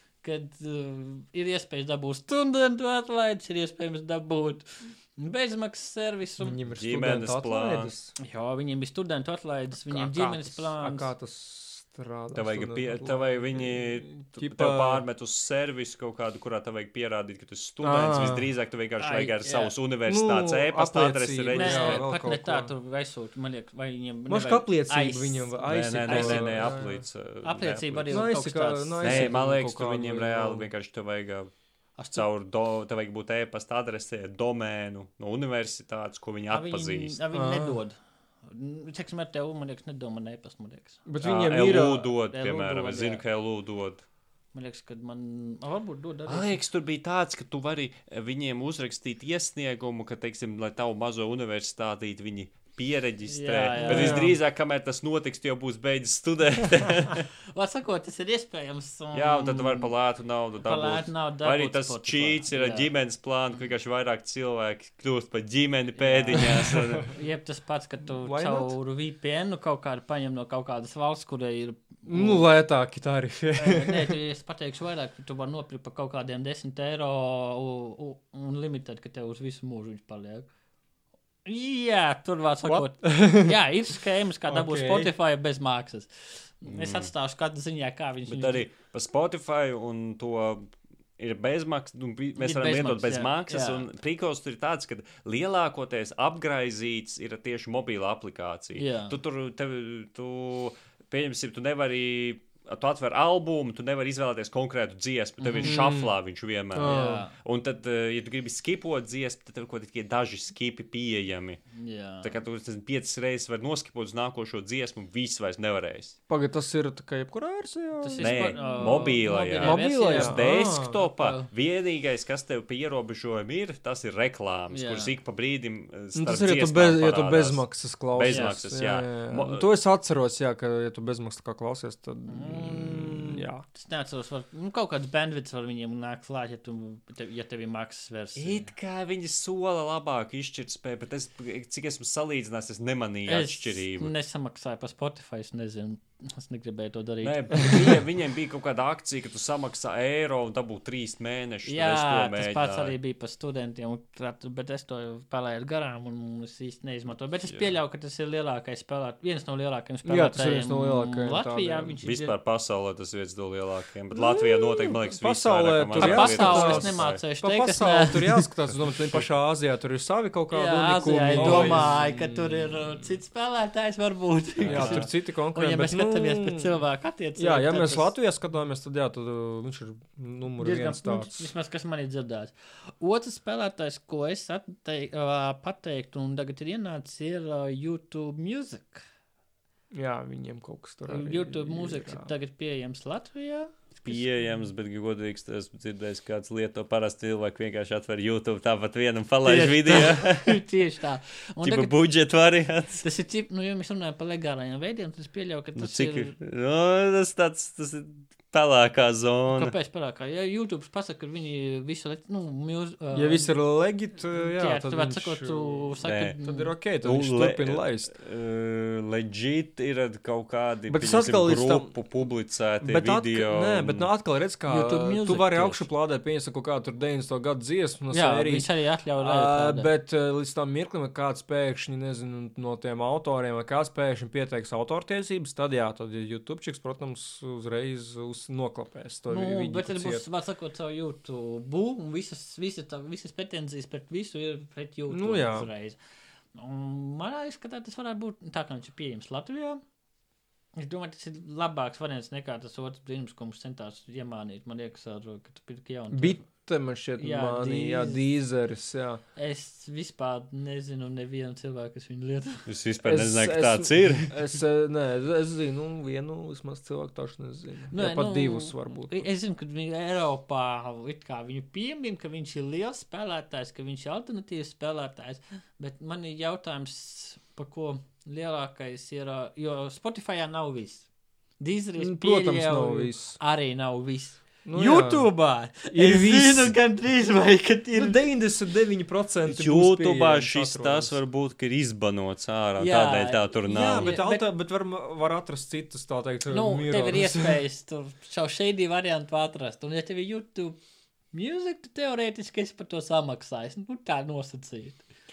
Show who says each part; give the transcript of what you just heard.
Speaker 1: Kad uh, ir iespējams dabūt studentu atlaides, ir iespējams dabūt bezmaksas servisu.
Speaker 2: Viņiem ir
Speaker 3: Ģimenes plāns.
Speaker 1: Jā, viņiem ir studentu atlaides, viņiem ir ģimenes plāns.
Speaker 2: Kā tas strādā?
Speaker 3: Tev vajag, pie, tev vajag viņi
Speaker 2: Ķipa-
Speaker 3: tev pārmet uz servisu kaut kādu, kurā tev vajag pierādīt, ka tu esi students.
Speaker 2: Ā.
Speaker 3: Visdrīzāk tu vienkārši vajag ar
Speaker 1: jā.
Speaker 3: savus universitātes
Speaker 2: Nu,
Speaker 3: e-pasta adresi
Speaker 2: apliecība,
Speaker 1: Nē,
Speaker 3: reģistrēt.
Speaker 2: vēl
Speaker 1: pat ne tā,
Speaker 2: ko.
Speaker 1: tur aizsūta. Man liekas, vai viņiem
Speaker 2: Mažu apliecību viņam
Speaker 3: Nē,
Speaker 2: aizsīt.
Speaker 3: nē, nē, nē, nē, aplīc.
Speaker 1: Apliecība arī
Speaker 2: Nu,
Speaker 1: ir tāds.
Speaker 2: nu,
Speaker 3: Nē, man liekas, ka viņiem reāli vienkārši tev vajag
Speaker 1: Aš
Speaker 3: caur do, tev vajag būt e-pasta adresē, domēnu no universitātes, ko viņi
Speaker 1: A Viņi,
Speaker 3: atpazīst.
Speaker 1: a viņi
Speaker 2: Ā.
Speaker 1: nedod. Nu, Teiksim, ar tevi, man liekas, nedod man e-pastu, man liekas.
Speaker 2: Bet viņiem ir.
Speaker 3: LU piemēram, es zinu, ka LU dod.
Speaker 1: Man liekas, ka man, a, varbūt dod
Speaker 3: Man
Speaker 1: arī.
Speaker 3: liekas, tur bija tāds, ka tu vari viņiem uzrakstīt iesniegumu, ka, teiksim, lai tavu mazo universitātīti viņi pieregistrē.
Speaker 1: Jā, jā,
Speaker 3: Bet
Speaker 2: jā.
Speaker 3: visdrīzāk, kamēr tas notiks, tu jau būs beidzis studēt.
Speaker 1: Var sakot, tas ir iespējams. Un...
Speaker 3: jā, un tad tu vari par lētu naudu dabūt.
Speaker 1: lētu naudu
Speaker 3: Vai arī
Speaker 1: dabūt
Speaker 3: tas čīts ir
Speaker 1: jā.
Speaker 3: ģimenes plānu, ka vienkārši vairāk cilvēki kļūst par ģimeni pēdiņās. Un,
Speaker 1: Jeb tas pats, ka tu
Speaker 2: Why not?
Speaker 1: caur VPN kaut kādu paņem no kaut kādas valsts, kurai ir.
Speaker 2: Nu, lētāki tarifi.
Speaker 1: Nē, tu, es pateikšu vairāk, tu vari nopirkt par kaut kādiem 10 eiro u- u- un limited, ka tev uz visu mūžu viņš paliek. Jā, tur var sakot. Jā, ir schēmas, kā dabūt
Speaker 2: Ok.
Speaker 1: okay. Spotify bez maksas. Es
Speaker 3: Mm.
Speaker 1: atstāšu katru ziņā, kā viņš
Speaker 3: bet arī par Spotify un to. Ir bezmaksas, nu, mēs
Speaker 1: Ir
Speaker 3: varam lietot
Speaker 1: bezmaksas,
Speaker 3: bez
Speaker 1: jā,
Speaker 3: maksas. Un prikals tur ir tāds, ka lielākoties apgraizīts ir tieši mobila aplikācija.
Speaker 1: Jā.
Speaker 3: Tu tur, tev, tu, pieņemsim, tu nevari tu atver albumu, tu nevari izvēlēties konkrētu dziesmu. Tev ir šaflā viņš vienmēr.
Speaker 1: Jā.
Speaker 3: Un tad, eh, ja tu gribi skipot dziesmu, tad tev kaut kādi daži skipi pieejami.
Speaker 1: Jā.
Speaker 3: Tā kā tu nezinu, piecas reizes vari noskipot uz nākošo dziesmu, viss vairs nevarēs.
Speaker 2: Pagaid, tas ir tā kā jebkurā versijā.
Speaker 1: Tas ir
Speaker 3: Nē,
Speaker 1: spa- ā,
Speaker 3: mobilajā.
Speaker 2: Mobilajā.
Speaker 3: Uz
Speaker 2: Jā.
Speaker 3: desktopā
Speaker 1: Ah.
Speaker 3: vienīgais, kas tev pie ierobežojuma ir, tas ir reklāmas,
Speaker 1: Jā.
Speaker 3: kuras ik pa brīdim. eh,
Speaker 2: Nu, tas ir, ja tu, bez, ja tu bezmaksas klausies.
Speaker 3: Bezmaksas, jā. Mo-
Speaker 2: jā. To es atceros, jā, ka, ja tu bezmaksas kā klausies, tad. Mm, jā.
Speaker 1: Es neatceros, var, nu, kaut kāds bandvits var viņiem nākt klāt, ja, tu, te, ja tev ir maksas versija.
Speaker 3: It kā viņi sola labāk izšķirtspēju, bet es, cik esmu salīdzinājis, es nemanīju
Speaker 1: Es
Speaker 3: atšķirību.
Speaker 1: nesamaksāju par Spotify, es nezinu. Es negribēju to darīt.
Speaker 3: Nē, bet viņiem, viņiem bija kaut kāda akcija, ka tu samaksā eiro un dabū trīs mēnešus. tad
Speaker 1: Jā,
Speaker 3: es to
Speaker 1: tas pats arī bija par studentiem, tā- bet es to palaidu garām, un es īsti neizmantoju. Bet es
Speaker 3: Jā.
Speaker 1: pieļauju, ka tas ir lielākais spēlētājs, viens no lielākajiem
Speaker 2: Jā,
Speaker 1: spēlētājiem.
Speaker 2: tas ir viens no lielākajiem
Speaker 1: Latvijā
Speaker 2: tādiem.
Speaker 1: viņš ir.
Speaker 3: Vispār pasaulē tas viens no lielākajiem, bet Latvijā noteikti, man liekas,
Speaker 2: Pasaulē tur
Speaker 1: Par
Speaker 2: jā,
Speaker 1: pasauli es
Speaker 2: Pa
Speaker 1: teikt, kas
Speaker 2: pasauli
Speaker 1: ne.
Speaker 2: tur jāskatās. Es domāju, ka pašā Āzijā tur ir savi kaut kādi
Speaker 1: Jā,
Speaker 2: unikumi.
Speaker 1: domāju, ka tur ir uh, cits spēlētājs varbūt.
Speaker 2: Jā, tur citi konkurenti.
Speaker 1: Skatāmies
Speaker 2: nu,
Speaker 1: pēc cilvēku attiecībām,
Speaker 2: Jā, ja mēs Latvijā skatāmies, tad jā, tad uh, viņš ir numur
Speaker 1: diezgan
Speaker 2: viens
Speaker 1: nu,
Speaker 2: tāds.
Speaker 1: vismaz kas man ir dzirdēts. Otrs spēlētājs, ko es attei, uh, pateiktu, un tagad ir ienācis, ir YouTube Music.
Speaker 2: Jā, viņiem kaut kas tur arī
Speaker 1: YouTube mūzika ir tagad pieejams Latvijā.
Speaker 3: Pieejams, bet godīgs tas dzirdējis, kāds lieto parasti cilvēki vienkārši atver YouTube tāpat vienam palaiž
Speaker 1: Tieši
Speaker 3: video.
Speaker 1: Tieši tā. Un
Speaker 3: Tipa
Speaker 1: tagad,
Speaker 3: budžeta variants.
Speaker 1: tas ir cip, nu, ja mēs runājam par legālajiem veidiem, tad es pieļauju, ka
Speaker 3: Nu,
Speaker 1: tas
Speaker 3: cik
Speaker 1: ir.
Speaker 3: ir? Nu, tas tāds, tas ir pelēkā zona.
Speaker 1: Kāpēc parākā? Ja YouTube pasaka, ka viņi visu, le- nu, mūz, uh,
Speaker 2: Ja viss ir legit, jā,
Speaker 1: jā,
Speaker 2: tad, viņš,
Speaker 1: sakot, tu saki,
Speaker 3: Nē.
Speaker 2: tad ir ok, tad viņš
Speaker 3: le-
Speaker 2: turpina laist.
Speaker 3: Uh, legit ir kaut kādi
Speaker 2: Bet tas atkal tam-
Speaker 3: grupu publicēti
Speaker 2: Bet, atka,
Speaker 3: video.
Speaker 2: nē, bet nu, atkal redz, kā
Speaker 1: YouTube Music
Speaker 2: tu vari augšu plādēt, pieņemsim kaut kādu tur 90. gadu dziesmu no
Speaker 1: jā,
Speaker 2: sērijas.
Speaker 1: viņš arī atļauj
Speaker 2: Uh, bet uh, līdz tam mirklim, kāds pēkšņi nezinu, no tiem autoriem, vai kāds pēkšņi pieteiks autortiesības, tad jā, tad YouTube, protams, uzreiz uz noklapēs to
Speaker 1: Nu,
Speaker 2: viņu
Speaker 1: bet tad būs, var sakot, savu YouTube, un visas, visas, tā, visas pretenzijas pret visu ir pret YouTube
Speaker 2: Nu, jā.
Speaker 1: uzreiz. Un manā izskatā tas varētu būt tā, kā viņš ir pieejams Latvijā. Es domāju, tas ir labāks variants nekā tas otrs brīnums, ko mums centās iemānīt. Man liekas, ar, ka tu pirki jaunu.
Speaker 2: Bite man šķiet,
Speaker 1: Jā,
Speaker 2: mani, jā,
Speaker 1: dīz-
Speaker 2: dīzeris, jā.
Speaker 1: Es vispār nezinu nevienu cilvēku, kas viņu lieto.
Speaker 3: Es vispār nezināju, ka tāds ir.
Speaker 2: Es, eh, nē, es zinu, nu, vienu vismaz cilvēku taču nezinu.
Speaker 1: Nu,
Speaker 2: Jā, pat
Speaker 1: nu,
Speaker 2: divus varbūt.
Speaker 1: Es zinu, ka viņi Eiropā it kā viņu piemin, ka viņš ir liels spēlētājs, ka viņš ir alternatīvs spēlētājs. Bet man ir jautājums, par ko lielākais ir, jo Spotify nav viss. Dīzeris,
Speaker 2: Mm, Protams, nav viss.
Speaker 1: Arī nav viss.
Speaker 2: Nu.
Speaker 1: YouTube
Speaker 2: Ir
Speaker 1: ir
Speaker 2: viss.
Speaker 1: viss. Gan drīz vai kad ir.
Speaker 2: Nu, 99% būs
Speaker 3: YouTube šis tas var būt, ka ir izbanots ārā.
Speaker 1: Jā,
Speaker 3: Tādēļ tā tur
Speaker 2: Jā,
Speaker 3: nav.
Speaker 2: bet,
Speaker 1: Jā,
Speaker 2: alta, bet var, var atrast citus, tā teikt,
Speaker 1: Nu, tev ir
Speaker 2: mirrors.
Speaker 1: iespējas tur šo šeidī variantu atrast. Un, ja tev ir YouTube mūzika, tad teorētiski es par to samaksāju. Nu, tā nosacīt.